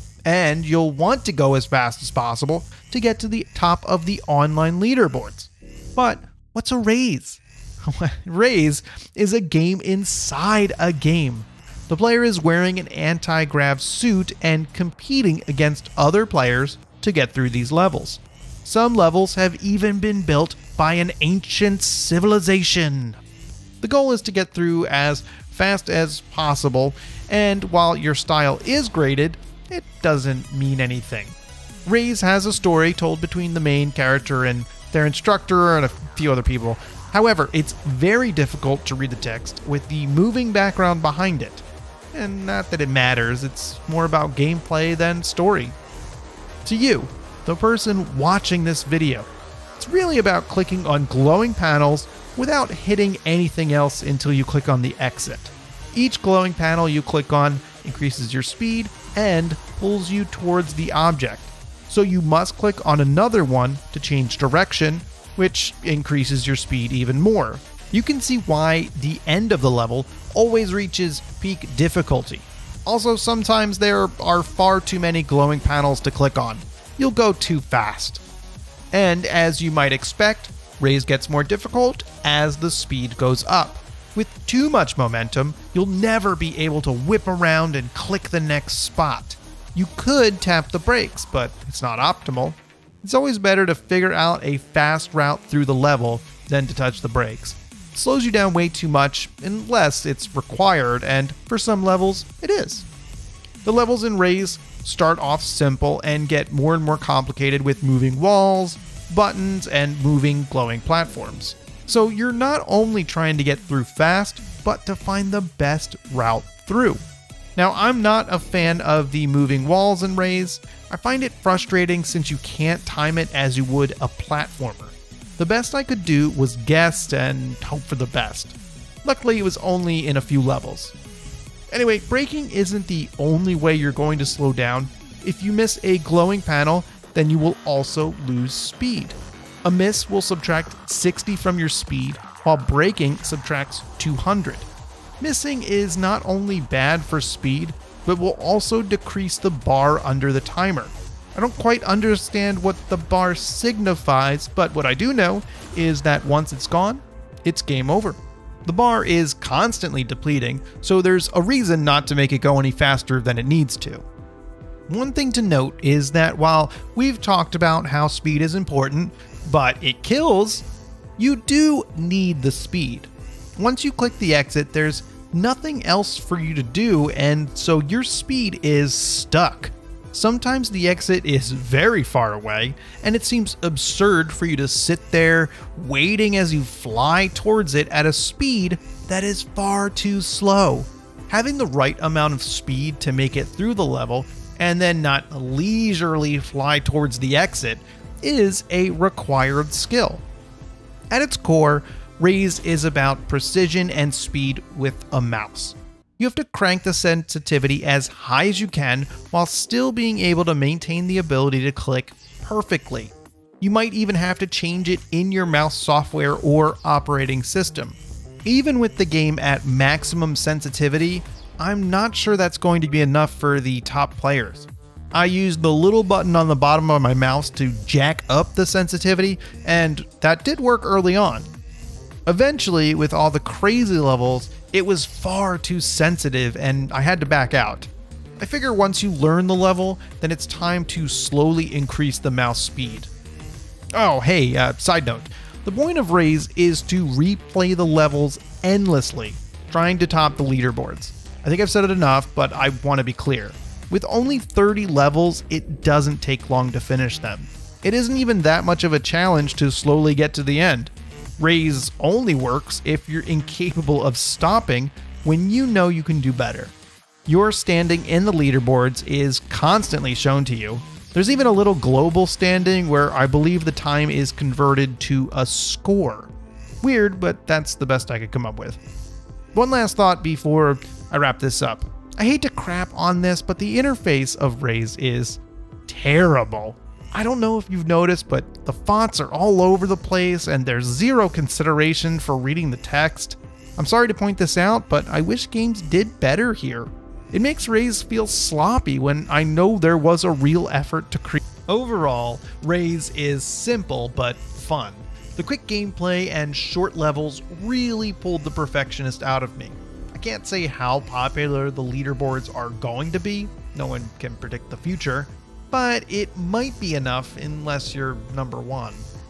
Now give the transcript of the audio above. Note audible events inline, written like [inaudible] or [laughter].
And you'll want to go as fast as possible to get to the top of the online leaderboards. But what's a RAYZE? [laughs] RAYZE is a game inside a game. The player is wearing an anti grav suit and competing against other players to get through these levels. Some levels have even been built by an ancient civilization. The goal is to get through as fast as possible, and while your style is graded, it doesn't mean anything. RAYZE has a story told between the main character and their instructor and a few other people. However, it's very difficult to read the text with the moving background behind it. And not that it matters, it's more about gameplay than story. To you, the person watching this video, it's really about clicking on glowing panels without hitting anything else until you click on the exit. Each glowing panel you click on increases your speed and pulls you towards the object. So you must click on another one to change direction, which increases your speed even more. You can see why the end of the level always reaches peak difficulty. Also, sometimes there are far too many glowing panels to click on. You'll go too fast. And as you might expect, RAYZE gets more difficult as the speed goes up. With too much momentum, you'll never be able to whip around and click the next spot. You could tap the brakes, but it's not optimal. It's always better to figure out a fast route through the level than to touch the brakes. Slows you down way too much unless it's required, and for some levels, it is. The levels in RAYZE start off simple and get more and more complicated with moving walls, buttons, and moving glowing platforms. So you're not only trying to get through fast, but to find the best route through. Now, I'm not a fan of the moving walls in RAYZE. I find it frustrating since you can't time it as you would a platformer. The best I could do was guess and hope for the best. Luckily, it was only in a few levels. Anyway, braking isn't the only way you're going to slow down. If you miss a glowing panel, then you will also lose speed. A miss will subtract 60 from your speed, while braking subtracts 200. Missing is not only bad for speed, but will also decrease the bar under the timer. I don't quite understand what the bar signifies, but what I do know is that once it's gone, it's game over. The bar is constantly depleting, so there's a reason not to make it go any faster than it needs to. One thing to note is that while we've talked about how speed is important, but it kills, you do need the speed. Once you click the exit, there's nothing else for you to do, and so your speed is stuck. Sometimes the exit is very far away, and it seems absurd for you to sit there waiting as you fly towards it at a speed that is far too slow. Having the right amount of speed to make it through the level and then not leisurely fly towards the exit is a required skill. At its core, RAYZE is about precision and speed with a mouse. You have to crank the sensitivity as high as you can while still being able to maintain the ability to click perfectly. You might even have to change it in your mouse software or operating system. Even with the game at maximum sensitivity, I'm not sure that's going to be enough for the top players. I used the little button on the bottom of my mouse to jack up the sensitivity, and that did work early on. Eventually, with all the crazy levels, it was far too sensitive and I had to back out. I figure once you learn the level, then it's time to slowly increase the mouse speed. Oh, hey, uh, side note. The point of RAYZE is to replay the levels endlessly, trying to top the leaderboards. I think I've said it enough, but I want to be clear. With only 30 levels, it doesn't take long to finish them. It isn't even that much of a challenge to slowly get to the end. RAYZE only works if you're incapable of stopping when you know you can do better. Your standing in the leaderboards is constantly shown to you. There's even a little global standing where I believe the time is converted to a score. Weird, but that's the best I could come up with. One last thought before I wrap this up. I hate to crap on this, but the interface of RAYZE is terrible. I don't know if you've noticed, but the fonts are all over the place and there's zero consideration for reading the text. I'm sorry to point this out, but I wish games did better here. It makes RAYZE feel sloppy when I know there was a real effort to create. Overall, RAYZE is simple but fun. The quick gameplay and short levels really pulled the perfectionist out of me. I can't say how popular the leaderboards are going to be, no one can predict the future, but it might be enough unless you're number one.